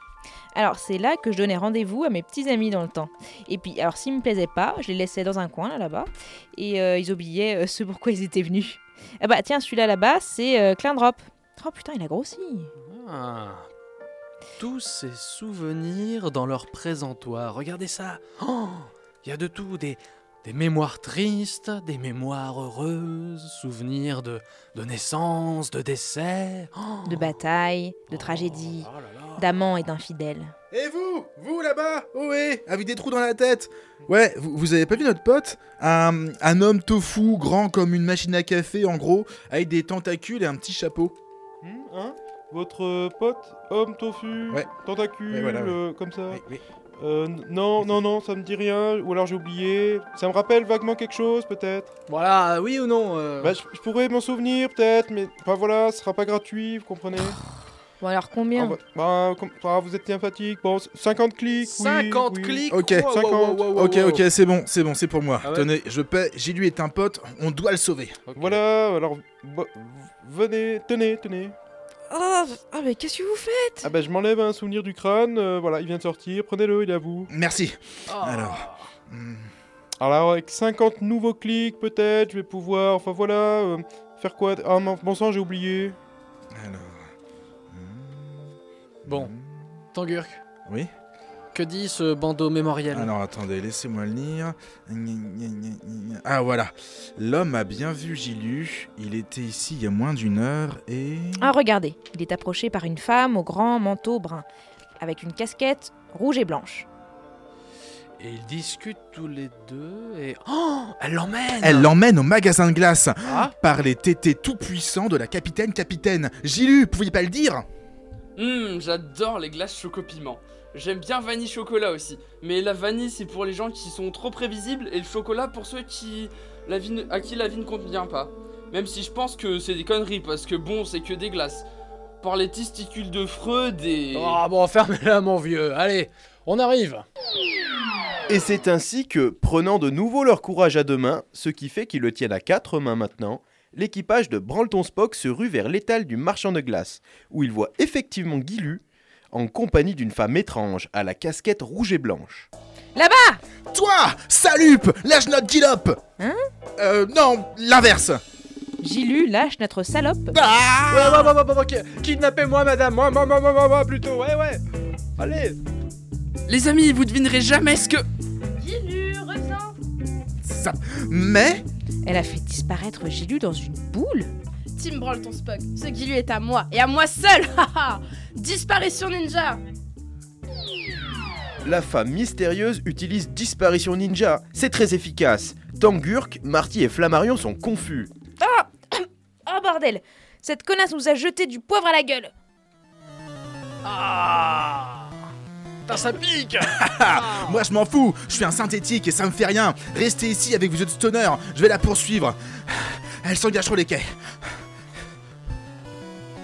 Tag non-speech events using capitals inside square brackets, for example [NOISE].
Alors, c'est là que je donnais rendez-vous à mes petits amis dans le temps. Et puis, alors, s'ils me plaisaient pas, je les laissais dans un coin, là, là-bas. Et euh, ils oubliaient euh, ce pourquoi ils étaient venus. Ah bah, tiens, celui-là, là-bas, c'est euh, Kleindrop. Oh putain, il a grossi. Ah. Tous ces souvenirs dans leur présentoir. Regardez ça. Oh, Il y a de tout, des, des mémoires tristes, des mémoires heureuses, souvenirs de, de naissance, de décès. Oh. De bataille, de tragédie, Oh là là. d'amants et d'infidèles. Et vous Vous là-bas Ohé Avec des trous dans la tête Ouais, vous, vous avez pas vu notre pote un, un homme tofu, grand comme une machine à café en gros, avec des tentacules et un petit chapeau. hein Votre euh, pote, homme tofu, Ouais. tentacule, Ouais, voilà, ouais. euh, comme ça. Oui, oui. Euh, n- non, non, non, ça me dit rien. Ou alors j'ai oublié. Ça me rappelle vaguement quelque chose, peut-être. Voilà, oui ou non euh, Bah, je je pourrais m'en souvenir, peut-être, mais enfin voilà, ce sera pas gratuit, vous comprenez Bon, alors, combien Ah, bah, bah, com- ah, vous êtes emphatique. Bon, c- 50 clics. oui, 50 oui. clics Ok, wow, wow, 50. wow, wow, Ok, wow. ok, c'est bon, c'est bon, c'est pour moi. Ah ouais Tenez, je paie, Gilu est un pote, on doit le sauver. Ok. Voilà, alors bo- venez, tenez, tenez. Ah, ah, mais qu'est-ce que vous faites Ah bah je m'enlève un souvenir du crâne, euh, voilà, il vient de sortir, prenez-le, il est à vous. Hmm. Merci. Alors. Alors avec 50 nouveaux clics peut-être, je vais pouvoir, enfin voilà, euh, faire quoi Ah mon, bon sang, j'ai oublié. Alors. Bon, Tangurk, Oui que dit ce bandeau mémoriel Alors attendez, laissez-moi le lire. Gna, gna, gna, gna. Ah voilà. L'homme a bien vu Gilu. Il était ici il y a moins d'une heure et. Ah, regardez, il est approché par une femme au grand manteau brun, avec une casquette rouge et blanche. Et ils discutent tous les deux et... Oh Elle l'emmène Elle l'emmène au magasin de glace Ah. par les tétés tout puissants de la capitaine capitaine. Gilu, pouviez pas le dire Hum, j'adore les glaces choco-piment. J'aime bien vanille chocolat aussi. Mais la vanille, c'est pour les gens qui sont trop prévisibles et le chocolat pour ceux qui. La vie ne- à qui la vie ne convient pas. Même si je pense que c'est des conneries, parce que bon, c'est que des glaces. Par les testicules de Freud et. Ah bon, fermez-la, mon vieux. Allez, on arrive. Et c'est ainsi que, prenant de nouveau leur courage à deux mains, ce qui fait qu'ils le tiennent à quatre mains maintenant, l'équipage de Branleton Spock se rue vers l'étal du marchand de glace, où il voit effectivement Guilu en compagnie d'une femme étrange à la casquette rouge et blanche. Toi Salupe Lâche notre guilope Hein Euh, non, l'inverse Gilu lâche notre salope. Ah Ouais, ouais, ouais, ouais, ouais, ouais, ok. Kidnappez-moi, madame. Moi, moi, moi, moi, moi, moi, plutôt. Ouais, ouais. Allez. Les amis, vous devinerez jamais ce que. Gilu, reviens Ça- Mais Elle a fait disparaître Gilu dans une boule Tim Brawl, ton Spock. Ce qui lui est à moi et à moi seul. [LAUGHS] haha. Disparition ninja. La femme mystérieuse utilise Disparition Ninja, c'est très efficace. Tangurk, Marty et Flammarion sont confus. [COUGHS] Oh bordel Cette connasse nous a jeté du poivre à la gueule Ah. Putain, ça [LAUGHS] pique. Ah. Moi je m'en fous, je suis un synthétique et ça me fait rien. Restez ici avec vos yeux de stoner, je vais la poursuivre. Elle s'engage sur les quais.